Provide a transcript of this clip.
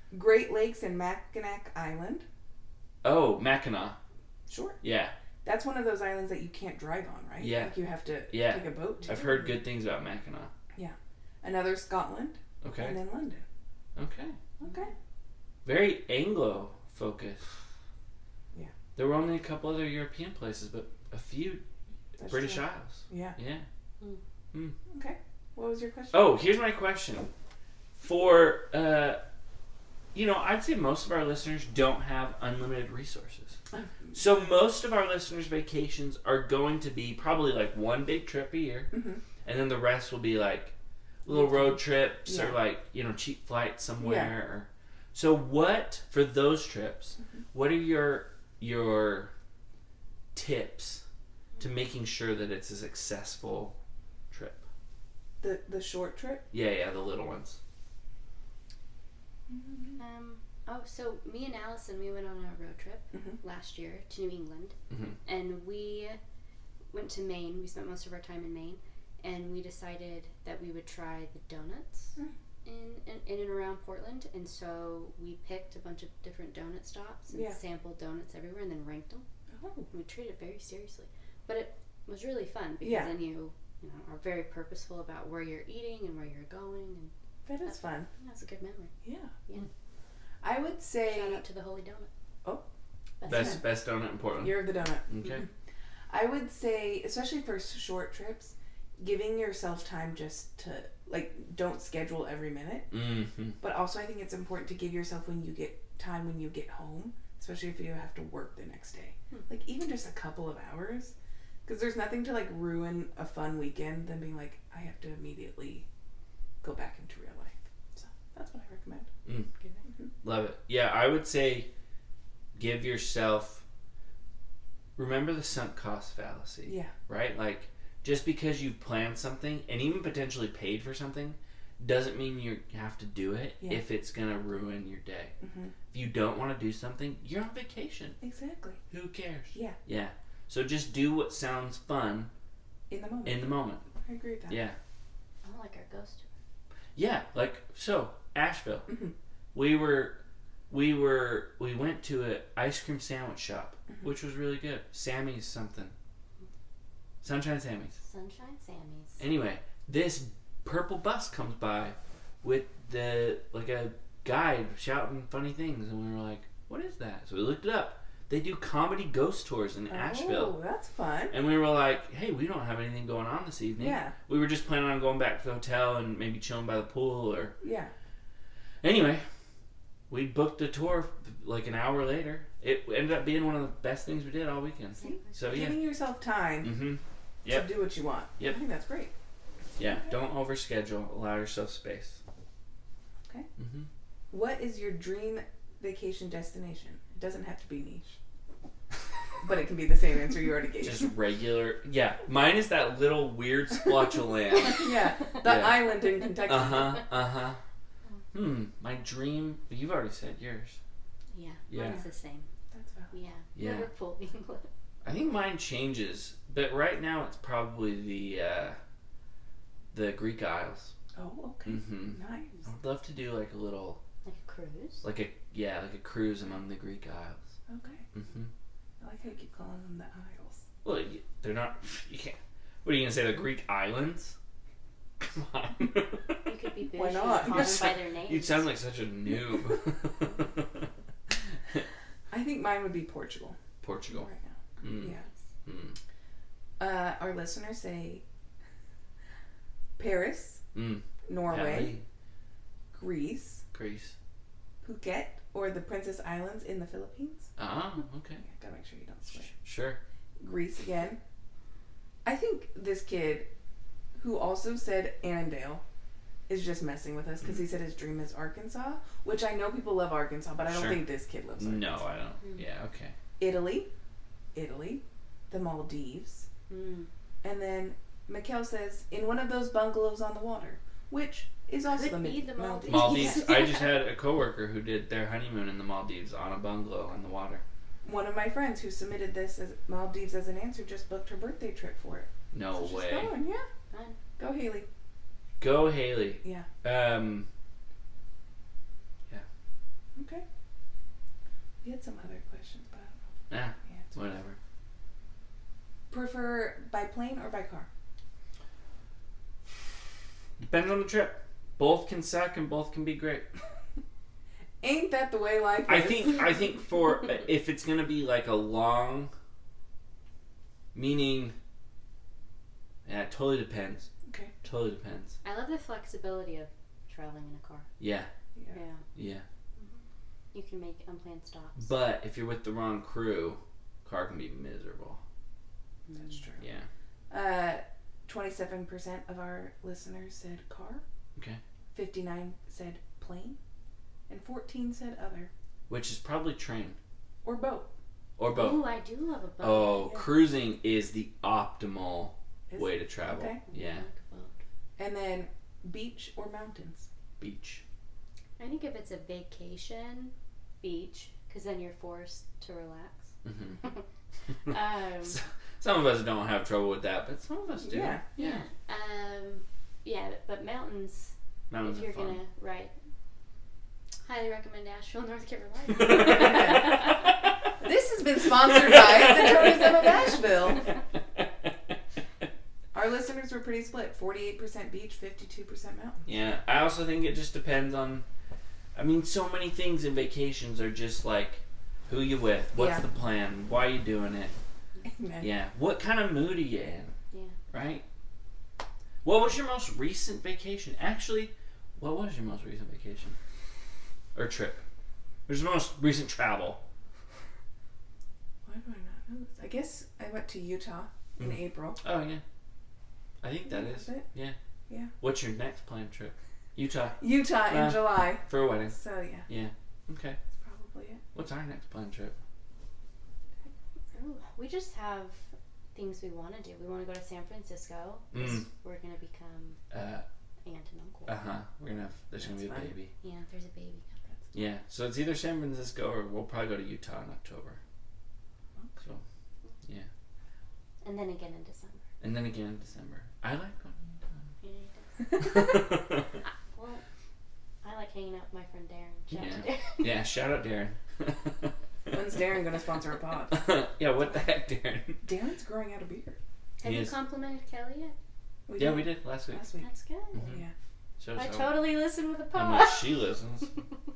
Great Lakes and Mackinac Island. Oh, Mackinac. Sure. Yeah. That's one of those islands that you can't drive on, right? Yeah. Like you have to Yeah. take a boat to. I've heard good things about Mackinac. Another Scotland Okay. and then London. Okay. Okay. Very Anglo focused. Yeah. There were only a couple other European places, but a few That's British true. Isles. Yeah. Yeah. What was your question? Oh, here's my question. For uh you know, I'd say most of our listeners don't have unlimited resources. So most of our listeners' vacations are going to be probably like one big trip a year, Mhm. and then the rest will be like little road trips or Yeah. like you know cheap flights somewhere. Or, so what for those trips? What are your your tips to making sure that it's a successful trip? The the short trip. Yeah, yeah, the little ones. Um, oh, so me and Allison, we went on a road trip Mhm. last year to New England, Mhm. and we went to Maine. We spent most of our time in Maine, and we decided that we would try the donuts Mm. in, in in and around Portland. And so we picked a bunch of different donut stops and Yeah. sampled donuts everywhere, and then ranked them. Oh. We treated it very seriously, but it was really fun because Yeah. then you you know are very purposeful about where you're eating and where you're going, and That is fun. that's a good memory. Yeah. Yeah. I would say Shout out to the Holy Donut. Oh. Best Best best donut in Portland. Year of the donut. Mm-hmm. okay. I would say, especially for s- short trips, giving yourself time just to like don't schedule every minute. Mm-hmm. But also, I think it's important to give yourself when you get time when you get home, especially if you have to work the next day. Hmm. Like even just a couple of hours, because there's nothing to like ruin a fun weekend than being like I have to immediately go back into real life. So that's what I recommend. Love it. Yeah, I would say give yourself remember the sunk cost fallacy. Yeah. Right? Like just because you've planned something and even potentially paid for something doesn't mean you have to do it Yeah. if it's going to ruin your day. Mhm. If you don't want to do something, you're on vacation. Exactly. Who cares? Yeah. Yeah. So just do what sounds fun In the moment. in the moment. I agree with that. Yeah. I like our ghost. Yeah, like so Asheville. Mhm. We were we were we went to an ice cream sandwich shop, Mm-hmm. which was really good. Sammy's something. Sunshine Sammy's. Sunshine Sammy's. Anyway, this purple bus comes by with the like a guide shouting funny things and we were like, "What is that?" So we looked it up. They do comedy ghost tours in Asheville. Oh, that's fun. And we were like, "Hey, we don't have anything going on this evening." Yeah. We were just planning on going back to the hotel and maybe chilling by the pool or Yeah. Anyway, we booked a tour like an hour later. It ended up being one of the best things we did all weekend. See? So Oh, yeah, Giving yourself time mm-hmm. Yep. to do what you want. Yep. I think that's great. yeah. Don't overschedule. Allow yourself space. Okay. Mm-hmm. What is your dream vacation destination? It doesn't have to be niche, but it can be the same answer you already gave. Just regular. Yeah. Mine is that little weird splotch of land. yeah, the Yeah. island in Kentucky. Uh huh. Uh huh. Hmm. My dream. You've already said yours. Yeah. Yeah. Mine's the same. That's valid. Yeah. Yeah. Liverpool, England. I think mine changes, but right now it's probably the uh, the Greek Isles. Oh, okay. Mm-hmm. Nice. I'd love to do like a little Like a cruise. like a yeah, like a cruise among the Greek Isles. Okay. Mm-hmm. I like how you keep calling them the Isles. Well, y- they're not. You can't. What are you gonna say? The Greek islands? Come on. You could be bougie Why and not? call You them by sound- their names. You'd sound like such a noob. I think mine would be Portugal Portugal. right now. Mm. Yeah. Mm. Uh, our listeners say Paris, Mm. Norway, Italy, Greece, Greece. Phuket, or the Princess Islands in the Philippines. Ah, okay. Yeah, gotta make sure you don't swear. Sure. Greece again. I think this kid, who also said Annandale, is just messing with us because Mm-hmm. he said his dream is Arkansas, which I know people love Arkansas, but I don't Sure. think this kid loves Arkansas. No, I don't. Mm. Yeah, okay. Italy, Italy, the Maldives, Mm. and then Mikkel says in one of those bungalows on the water, which is also Could the Ma- be the Maldives. Maldives. Yeah. I just had a coworker who did their honeymoon in the Maldives on a bungalow on the water. One of my friends who submitted this as Maldives as an answer just booked her birthday trip for it. No So she's way. going, yeah. Fun. Go Haley. Go, Haley. Yeah. Um. Okay. We had some other questions, but Ah. yeah, it's Whatever. prefer by plane or by car? Depends on the trip. Both can suck and both can be great. Ain't that the way life I is? think I think for if it's gonna be like a long, meaning, yeah, it totally depends. Okay. Totally depends. I love the flexibility of traveling in a car. Yeah, Yeah. Yeah. yeah. You can make unplanned stops. But if you're with the wrong crew, car can be miserable. That's true. Yeah. Uh, twenty-seven percent of our listeners said car. Okay. Fifty-nine said plane, and fourteen said other Which is probably train or boat. or boat. Ooh, I do love a boat. Oh, Yeah. cruising is the optimal Is way to travel. Okay. I Yeah. like a boat. And then beach or mountains. Beach. I think if it's a vacation, beach, because then you're forced to relax. hmm Um, S- some of us don't have trouble with that, but some of us do. Yeah. yeah. Um, yeah, but mountains, Mountains if are you're fun. gonna right. Highly recommend Asheville, North Carolina. This has been sponsored by the Tourism of Asheville. Our listeners were pretty split: forty-eight percent beach, fifty-two percent mountain. Yeah, I also think it just depends on. I mean, so many things in vacations are just like, who you with, what's Yeah. the plan, why you doing it, Amen. yeah, what kind of mood are you in, Yeah. right? What was your most recent vacation? Actually, what was your most recent vacation or trip? What's your most recent travel? Why do I not know this? I guess I went to Utah in Mm. April. Oh yeah, I think that is. That's it. Yeah. Yeah. What's your next planned trip? Utah Utah Uh, in July. for a wedding. So yeah, Okay. that's probably it. What's our next planned trip? Ooh, we just have things we want to do. We want to go to San Francisco. Mm. 'cause We're gonna become Uh aunt and uncle. huh. We're gonna have. There's gonna That's be a fun. baby. Yeah, there's a baby. Yeah. So it's either San Francisco or we'll probably go to Utah in October, And then again in December. and then again in December. I like going. to Utah. Well, I like hanging out with my friend Darren. Shout out to Darren. yeah. Shout out Darren. When's Darren gonna sponsor a pod? yeah. What the heck, Darren? Darren's growing out a beard. Have He you is- complimented Kelly yet? We Yeah, did we did last week. last week. That's good. Mhm. Yeah. Shows I how- totally listened with a how pop. much she listens.